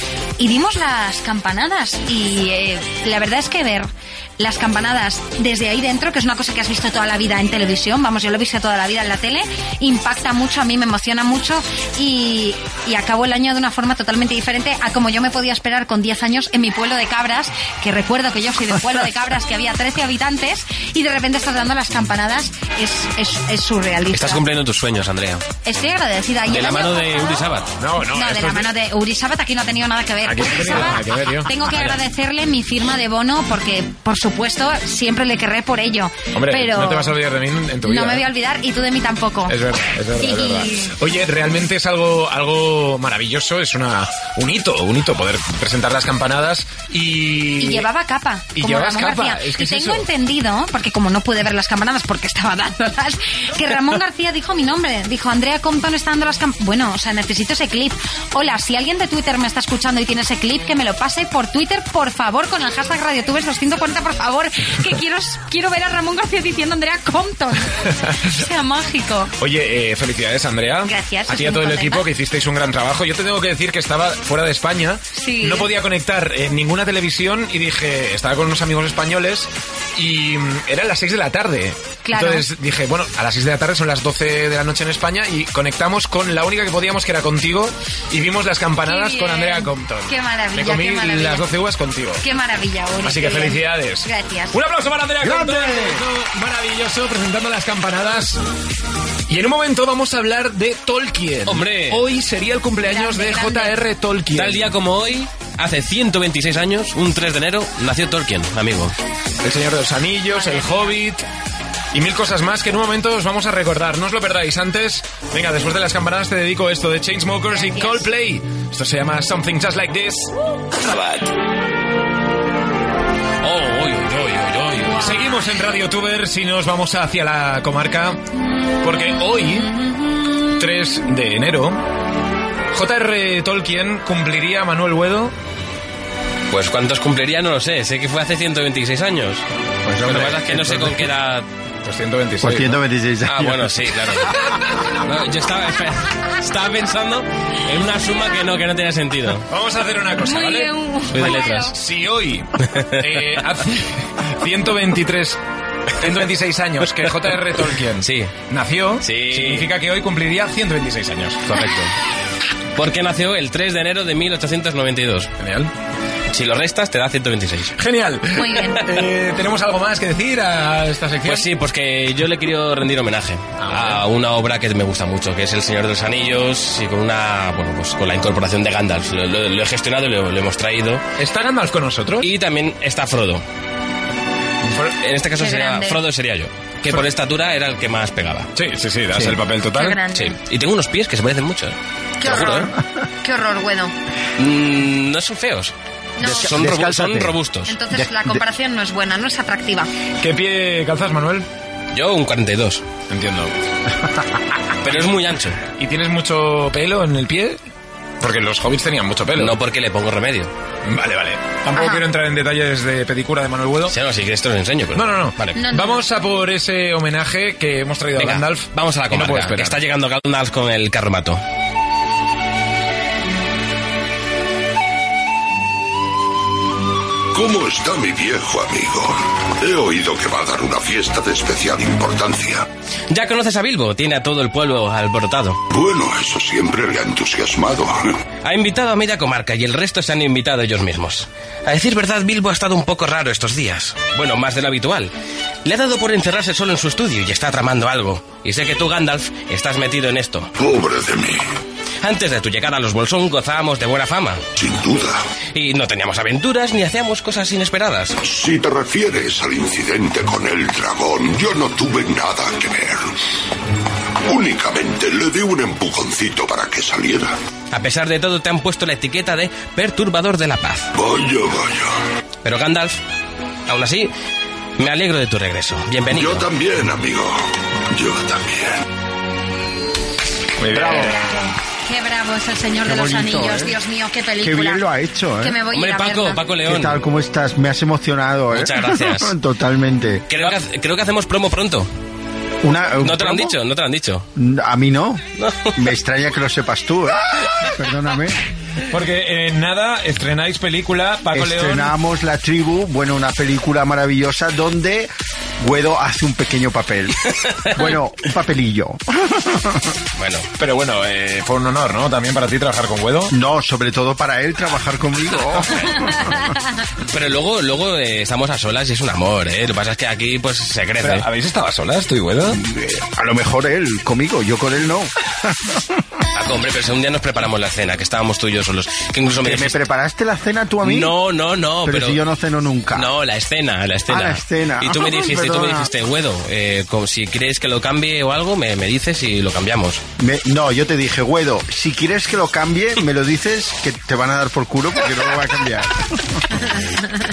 y dimos las campanadas y eh, la verdad es que ver las campanadas desde ahí dentro, que es una cosa que has visto toda la vida en televisión, vamos, yo lo he visto toda la vida en la tele, impacta mucho, a mí me emociona mucho y, y acabo el año de una forma totalmente diferente a como yo me podía esperar con 10 años en mi pueblo de cabras, que recuerdo que yo soy de un pueblo de cabras que había 13 habitantes y de repente estás dando las campanadas, es, es, es surrealista. Estás cumpliendo tus sueños, Andrea. Estoy agradecida. Y De el la año mano de pasado- Uri Sabat. no, de la mano de Uri Sabat aquí no ha tenido nada que ver. Aquí no ha Uri tenido nada Sabat, que ver, tío. tengo que Vaya. agradecerle mi firma de bono porque, por supuesto, siempre le querré por ello. Hombre, pero no te vas a olvidar de mí en, en tu vida. no me ¿eh? voy a olvidar y tú de mí tampoco. Es verdad, es verdad, es verdad. Oye, realmente es algo, algo maravilloso, es una, un hito, un hito poder presentar las campanadas y... Y llevaba capa, y como llevabas Ramón capa, García. es que y es tengo eso. entendido, porque como no pude ver las campanadas porque estaba dándolas, que Ramón García dijo mi nombre. Dijo, Andrea Compton está dando las campanadas. Bueno, o sea, necesito ese clip. Hola, si alguien de Twitter me está escuchando y tiene ese clip, que me lo pase por Twitter, por favor, con el hashtag RadioTubers240, por favor, que quiero, quiero ver a Ramón García diciendo Andrea Compton. sea mágico. Oye, eh, felicidades Andrea. Gracias, A ti y a todo estoy el muy contenta. equipo que hicisteis un gran trabajo. Yo te tengo que decir que estaba fuera de España, Sí. no podía conectar en ninguna televisión y dije, estaba con unos amigos españoles y mm, eran las 6 de la tarde. Claro. Entonces dije, bueno, a las 6 de la tarde son las 12 de la noche en España y conectamos con la única que podíamos que era contigo y vimos las campanadas Qué con bien. Andrea Compton. Qué maravilla, Me comí qué maravilla. las 12 uvas contigo. Qué maravilla, Uri, Así que qué bien. felicidades. Gracias. Un aplauso para Andrea ¡Grande! Compton. Esto Maravilloso presentando las campanadas. Y en un momento vamos a hablar de Tolkien. Hombre. Hoy sería el cumpleaños de J.R. Tolkien. Tal día como hoy, hace 126 años, un 3 de enero, nació Tolkien, amigo. El Señor de los Anillos, El Hobbit y mil cosas más que en un momento os vamos a recordar. No os lo perdáis antes. Venga, después de las campanadas te dedico esto de Chainsmokers y Coldplay. Esto se llama Something Just Like This. Oh, oy, oy, oy, oy, oy. Seguimos en Radio Tuber si nos vamos hacia la comarca porque hoy 3 de enero J.R. Tolkien cumpliría Manuel Huedo Pues cuántos cumpliría no lo sé, sé que fue hace 126 años. Pues lo que hombre, pasa es que no sé con qué edad... Pues 126. Pues 126 Ah, años. bueno, sí, claro. No, yo estaba, estaba pensando en una suma que no, que no tenía sentido. Vamos a hacer una cosa, Muy ¿vale? bien. Soy de letras. Si hoy, eh, hace 123, 126 años que J.R. Tolkien nació, significa que hoy cumpliría 126 años. Correcto. Porque nació el 3 de enero de 1892. Genial. Si lo restas, te da 126. Genial. Muy bien. Eh, ¿Tenemos algo más que decir a esta sección? Pues sí, pues que yo le quiero rendir homenaje Ah, a una obra que me gusta mucho, que es El Señor de los Anillos, y con una, bueno, pues con la incorporación de Gandalf. Lo, lo- lo he gestionado y lo, lo hemos traído. ¿Está Gandalf con nosotros? Y también está Frodo. En este caso Qué sería grande. Frodo sería yo, que por estatura era el que más pegaba. Sí, sí, sí, das el papel total. Qué grande. Sí. Y tengo unos pies que se parecen mucho. ¿eh? Qué Te lo juro, horror. Qué horror, bueno. ¿eh? Mm, no son feos. Desca- son, robu- descálzate. son robustos. Entonces De- la comparación no es buena, no es atractiva. ¿Qué pie calzas, Manuel? Yo un 42. Entiendo. Pero es muy ancho. ¿Y tienes mucho pelo en el pie? Porque los hobbits tenían mucho pelo. No porque le pongo remedio. Vale, vale. Tampoco quiero entrar en detalles de pedicura de Manuel Buedo. Sí, no, si quieres te los enseño. pero- No, no, no. Vale. Vamos a por ese homenaje que hemos traído Venga, a Gandalf. Vamos a la Y no comarca, puedo que esperar. está llegando Gandalf con el carromato. ¿Cómo está mi viejo amigo? He oído que va a dar una fiesta de especial importancia. Ya conoces a Bilbo, tiene a todo el pueblo alborotado. Bueno, eso siempre le ha entusiasmado. Ha invitado a media comarca y el resto se han invitado ellos mismos. A decir verdad, Bilbo ha estado un poco raro estos días. Bueno, más de lo habitual. Le ha dado por encerrarse solo en su estudio y está tramando algo. Y sé que tú, Gandalf, estás metido en esto. Pobre de mí. Antes de tu llegada a los Bolsón gozábamos de buena fama. Sin duda. Y no teníamos aventuras ni hacíamos cosas inesperadas. Si te refieres al incidente con el dragón, yo no tuve nada que ver. Únicamente le di un empujoncito para que saliera. A pesar de todo, te han puesto la etiqueta de perturbador de la paz. Vaya, vaya. Pero Gandalf, aún así, me alegro de tu regreso. Bienvenido. Yo también, amigo. Yo también. Muy bien. Qué bravo es el Señor Qué de los bonito, Anillos, ¿eh? Dios mío, qué película. Qué bien lo ha hecho, ¿eh? Que me voy a ir a verla. ¿Qué tal? ¿Cómo estás? Me has emocionado, ¿eh? Muchas gracias. Totalmente. Creo que, hace- creo que hacemos promo pronto. Una, No te lo han ¿promo? dicho, no te lo han dicho. A mí no. Me extraña que lo sepas tú. ¡Ah! Perdóname. Porque en nada estrenáis película, Paco León. Estrenamos La Tribu, bueno, una película maravillosa donde Guedo hace un pequeño papel. Bueno, un papelillo. Bueno, pero bueno, eh, fue un honor, ¿no? También para ti trabajar con Guedo. No, sobre todo para él trabajar conmigo. Pero luego, luego eh, estamos a solas y es un amor, ¿eh? Lo que pasa es que aquí pues se crece. Pero, ¿Habéis estado a solas, tú y Guedo? A lo mejor él conmigo, yo con él no. hombre, pero si un día nos preparamos la cena, que estábamos tú y yo solos. Que incluso me ¿Que me dijiste- preparaste la cena tú a mí? No, no, no, Pero, pero- si yo no ceno nunca. No, la escena, la escena. Ah, la escena. Y tú me dijiste, tú me Perdona. dijiste, Guedo, eh, como si crees que lo cambie o algo, me, me dices y lo cambiamos. Me- no, yo te dije, Guedo, si quieres que lo cambie, me lo dices que te van a dar por culo porque no lo va a cambiar.